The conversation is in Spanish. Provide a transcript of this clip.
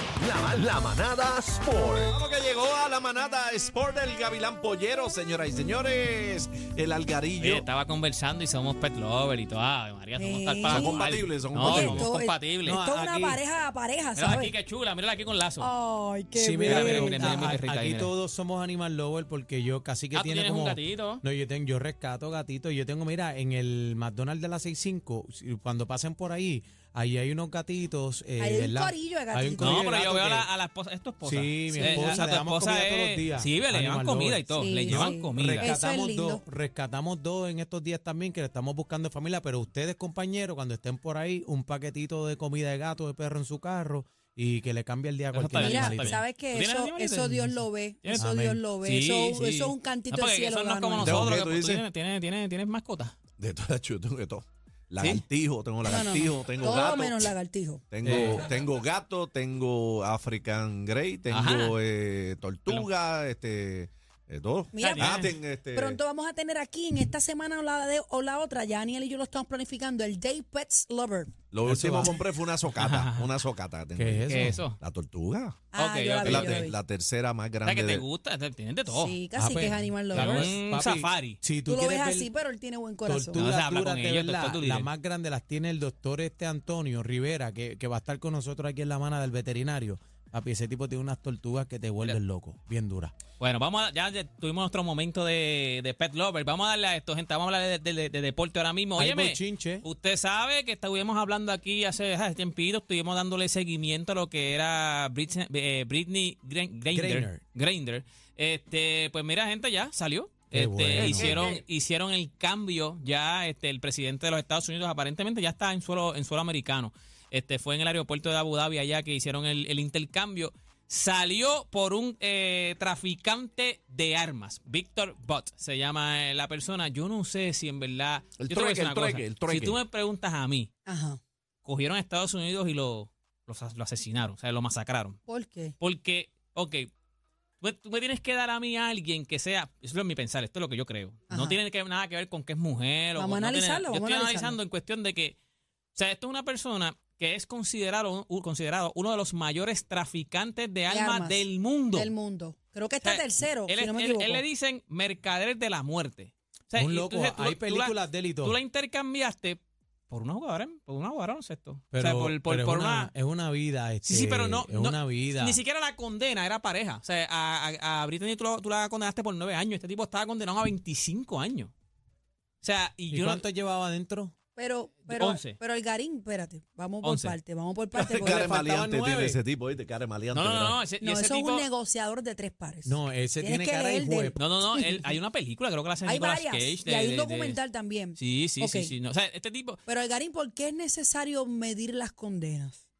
La, la manada Sport. Vamos que llegó a la manada Sport del Gavilán Pollero, señoras y señores. El Oye, algarillo. estaba conversando y somos pet lover y todo. Ay, María, somos Sí. tal para Son cual. compatibles, son no, compatibles. somos Esto- compatibles. Esto es aquí- una pareja a pareja, Mírala ¿sabes? Oh, aquí, qué chula. Mírala aquí con lazo. Ay, qué Sí, mira, Mira, mira, bello. pero mira, mira, mira, a- mira, aquí mira. todos somos animal lover porque yo casi que Ah, tú tiene tienes como un gatito. No, yo tengo yo rescato gatitos, yo tengo, mira, en el McDonald's de la 65, si- cuando pasen por ahí, ahí hay unos gatitos, eh, Ahí hay un ¿verdad? corillo de Hay un gatitos. No, corillo de pero yo gatos veo a que- la, a la esposa. ¿Es tu esposa? Sí, mi Eh, esposa, a le tu damos esposa comida todos los es- días. Sí, le llevan Animal comida lover. y todo. Sí, le llevan sí. comida. Eso es Rescatamos lindo. dos, rescatamos dos en estos días también que le estamos buscando familia, pero ustedes compañeros, cuando estén por ahí, un paquetito de comida de gato, de perro en su carro y que le cambie el día a Eso está cualquier bien, Mira, está animalito. ¿sabes ¿Tú qué? tienes Eso, animalitos? eso Dios lo ve. ¿Tienes? Eso Amén. Dios lo ve. Sí, eso, sí. eso es un cantito No, del porque cielo. eso no es como Manuel. ¿De nosotros. qué que tú tú dices? tienes- tienes- tienes- ¿Tienes mascota? De todo, yo tengo de todo. Lagartijo, tengo No, no, no. lagartijo, tengo Todo gato. menos lagartijo. Tengo, tengo gato, tengo African Grey, Ajá. tengo eh, tortuga, este, eh, todo. Mira, Ah, pues, ten- este, Pronto vamos a tener aquí en esta semana o la, de, o la otra, ya Aniel y yo lo estamos planificando, el Day Pets Lover. Lo Eso último va. que compré fue una socata, una socata. que tengo ¿Qué ahí. es ¿Qué es eso? eso? La tortuga. Ah, Ok, yo la ok, Es vi, la, yo la te- vi. la tercera más O grande. sea, que te de- gusta, te- tienes de todo. Sí, Ah, casi pues, que es animal la lover. ves, Un safari. Si tú, Tú lo ves quieres ver así, pero él tiene buen corazón. No se Tortugas habla duras, con de ellos, verdad, doctor, dile. las más grandes las tiene el doctor este Antonio Rivera, que, que va a estar con nosotros aquí en la mano del veterinario. Papi, ese tipo tiene unas tortugas que te vuelven loco, bien duras. Bueno, vamos a, ya ya tuvimos nuestro momento de, de pet lover. Vamos a darle a esto, gente. Vamos a hablar de, de- de deporte ahora mismo. Hay Óyeme, bochinche. usted sabe que estuvimos hablando aquí hace, hace tiempito, estuvimos dándole seguimiento a lo que era Britney, eh, Britney Gren- Grainder. Grainer. Grainder. Este, pues mira, gente, ya salió. Qué Este, bueno. hicieron, hicieron el cambio ya este, el presidente de los Estados Unidos aparentemente ya está en suelo, en suelo americano. Este, fue en el aeropuerto de Abu Dhabi allá que hicieron el, el intercambio. Salió por un eh, traficante de armas, Víctor Bott se llama eh, la persona. Yo no sé si en verdad... El yo te voy a trueque, el decir una cosa. trueque, el trueque. Si tú me preguntas a mí, Ajá. cogieron a Estados Unidos y lo, los as- lo asesinaron, o sea, lo masacraron. ¿Por qué? Porque, ok, tú, tú me tienes que dar a mí a alguien que sea, eso es mi pensar, esto es lo que yo creo. No Ajá. tiene que, nada que ver con que es mujer o Vamos con- a no tiene- analizarlo, Yo vamos a estoy analizarlo. analizando en cuestión de que, o sea, esto es una persona que es considerado, un- considerado uno de los mayores traficantes de armas, armas. del mundo. Del mundo. Creo que O sea, está tercero, Él, si no me él- equivoco. él le dicen mercader de la muerte. O sea, y un tú loco, dices, tú- tú hay la- películas de él y todo. tú la intercambiaste por una jugadora, por una jugadora baloncesto. pero, o sea, por, por- pero por es, una, una, es una vida. Sí, sí, pero este, no- Es no- una vida. Ni siquiera la condena, era pareja. O sea, a, a, a Brittany tú, la- tú la condenaste por nueve años. Este tipo estaba condenado a 25 años. O sea, y, ¿Y yo no- cuánto llevaba adentro? Pero, pero, Eh, Once. pero el Garín, espérate, vamos por Once. parte, vamos por parte. porque- Care faltaban maleante tiene nueve. ese tipo, ¿viste? Care maleante. no, no, no, ¿verdad? no, ese, y no, ese eso tipo, es un negociador de tres pares. No, ese Tienes tiene que cara leer y del- huepo. No, no, no, él- hay una película, creo que la hace hay Nicolas varias. Cage. de- y hay de- un de- documental también. Sí, sí, Ok. sí, sí. no. O sea, este tipo, Pero el Garín, ¿por qué es necesario medir las condenas?